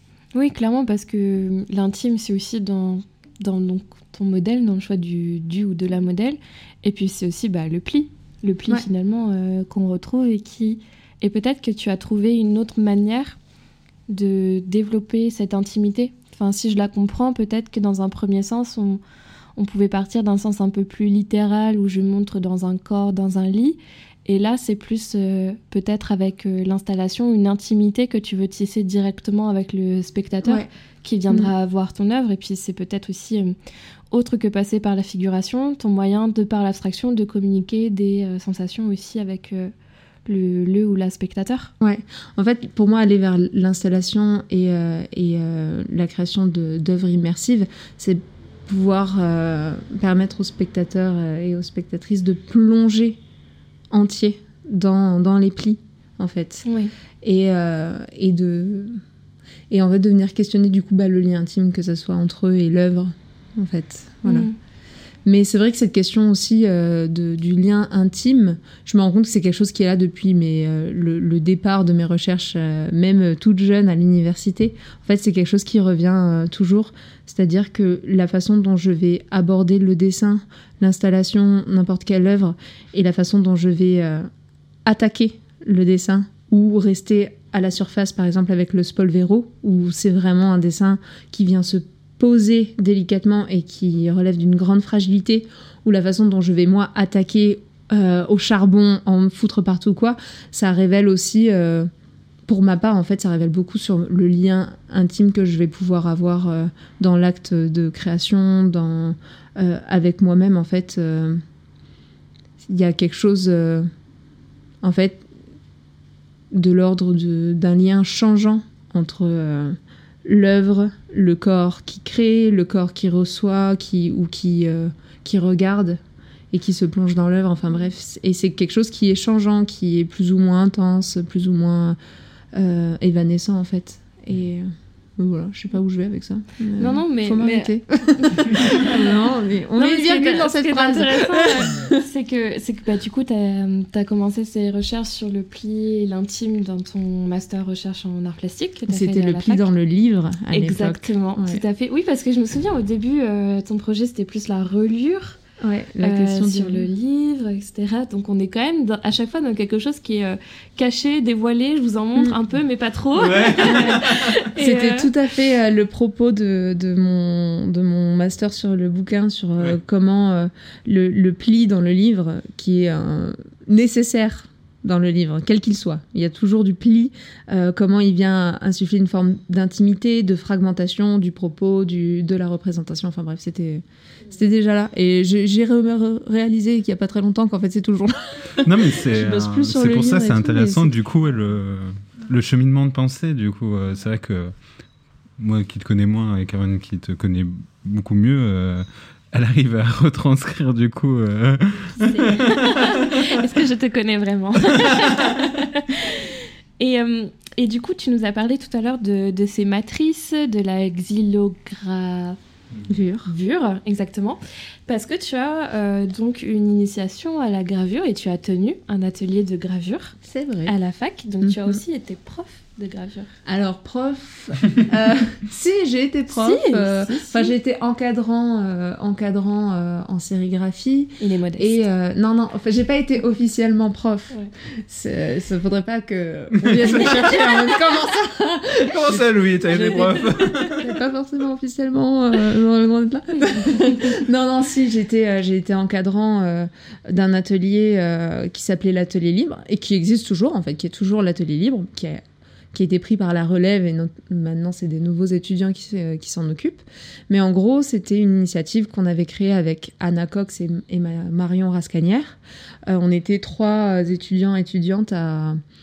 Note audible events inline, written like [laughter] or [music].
Oui, clairement, parce que l'intime, c'est aussi dans, dans donc, ton modèle, dans le choix du, du ou de la modèle. Et puis, c'est aussi bah, le pli. Le pli, Ouais. finalement, euh, qu'on retrouve et qui. Et peut-être que tu as trouvé une autre manière de développer cette intimité. Enfin, si je la comprends, peut-être que dans un premier sens, on, on pouvait partir d'un sens un peu plus littéral où je montre dans un corps, dans un lit. Et là, c'est plus euh, peut-être avec euh, l'installation une intimité que tu veux tisser directement avec le spectateur Ouais. qui viendra voir ton œuvre. Et puis c'est peut-être aussi euh, autre que passer par la figuration, ton moyen de par l'abstraction de communiquer des sensations aussi avec le, le ou la spectateur. Ouais. En fait, pour moi, aller vers l'installation et, euh, et euh, la création de- d'œuvres immersives, c'est pouvoir euh, permettre aux spectateurs et aux spectatrices de plonger entier dans, dans les plis, en fait. Et, et de et en fait de venir questionner du coup bah, le lien intime que ce soit entre eux et l'œuvre en fait voilà Mhm. Mais c'est vrai que cette question aussi euh, du lien intime je me rends compte que c'est quelque chose qui est là depuis mais euh, le, départ de mes recherches euh, même toute jeune à l'université en fait c'est quelque chose qui revient toujours. C'est-à-dire que la façon dont je vais aborder le dessin l'installation n'importe quelle œuvre et la façon dont je vais attaquer le dessin ou rester à la surface, par exemple avec le Spolvero, où c'est vraiment un dessin qui vient se poser délicatement et qui relève d'une grande fragilité, ou la façon dont je vais moi attaquer euh, au charbon, en me foutre partout quoi, ça révèle aussi, euh, pour ma part en fait, ça révèle beaucoup sur le lien intime que je vais pouvoir avoir euh, dans l'acte de création, dans, avec moi-même en fait. Il y a quelque chose, en fait, de l'ordre d'un lien changeant entre l'œuvre, le corps qui crée, le corps qui reçoit, qui ou qui euh, qui regarde et qui se plonge dans l'œuvre. Enfin bref, et c'est quelque chose qui est changeant, qui est plus ou moins intense, plus ou moins euh, évanescent en fait. Et euh, voilà, je sais pas où je vais avec ça. Euh, Non, non, mais- faut mais- m'arrêter. [laughs] non, mais on Non, mais ce qui est- virgule dans ce cette phrase. [laughs] euh, c'est que, c'est que bah, du coup, tu as, commencé ces recherches sur le pli et l'intime dans ton master recherche en art plastique. C'était le pli fac. dans le livre à l'époque. Exactement, Ouais. tout à fait. Oui, parce que je me souviens au début, euh, ton projet c'était plus la relure. Ouais, la euh, question sur du- le livre, etc. Donc on est quand même dans- à chaque fois dans quelque chose qui est euh, caché, dévoilé. Je vous en montre Mm. un peu, mais pas trop. [laughs] C'était euh, tout à fait euh, le propos de, de, mon, de mon master sur le bouquin, sur euh, comment euh, le, le pli dans le livre, qui est euh, nécessaire dans le livre, quel qu'il soit. Il y a toujours du pli, euh, comment il vient insuffler une forme d'intimité, de fragmentation du propos, du, de la représentation. Enfin bref, c'était c'était déjà là. Et j'ai j'ai ré- réalisé qu'il n'y a pas très longtemps qu'en fait c'est toujours là. [laughs] Non, mais c'est euh, pour ça, c'est intéressant du coup le, le cheminement de pensée. Du coup, euh, c'est vrai que moi qui te connais moins et Caroline qui te connaît beaucoup mieux, euh, elle arrive à [laughs] retranscrire du coup. euh, [laughs] Est-ce que je te connais vraiment? Et, euh, et du coup, tu nous as parlé tout à l'heure de, de ces matrices, de la xylogra... Vure. Vure, exactement. Parce que tu as euh, donc une initiation à la gravure et tu as tenu un atelier de gravure C'est vrai. à la fac. Donc tu as Mhm. aussi été prof de gravure. Alors, prof. euh, [laughs] si, j'ai été prof. Si, euh, si, si. Enfin, j'ai été encadrant, euh, encadrant euh, en sérigraphie. Il est modeste. Et euh, non, non, enfin, j'ai pas été officiellement prof. Ouais. Ça faudrait pas que on vienne me chercher en mode comment ça? Comment ça, Louis T'as été J'ai- prof? [laughs] J'ai pas forcément officiellement euh, dans le grand là. [laughs] non, non, si, j'étais euh, j'ai été encadrant euh, d'un atelier euh, qui s'appelait l'Atelier Libre et qui existe toujours, en fait, qui est toujours l'Atelier Libre, qui a, qui été pris par la relève et maintenant c'est des nouveaux étudiants qui, se- qui s'en occupent. Mais en gros, c'était une initiative qu'on avait créée avec Anna Cox et, et ma- Marion Rascanière. Euh, on était trois étudiants étudiantes à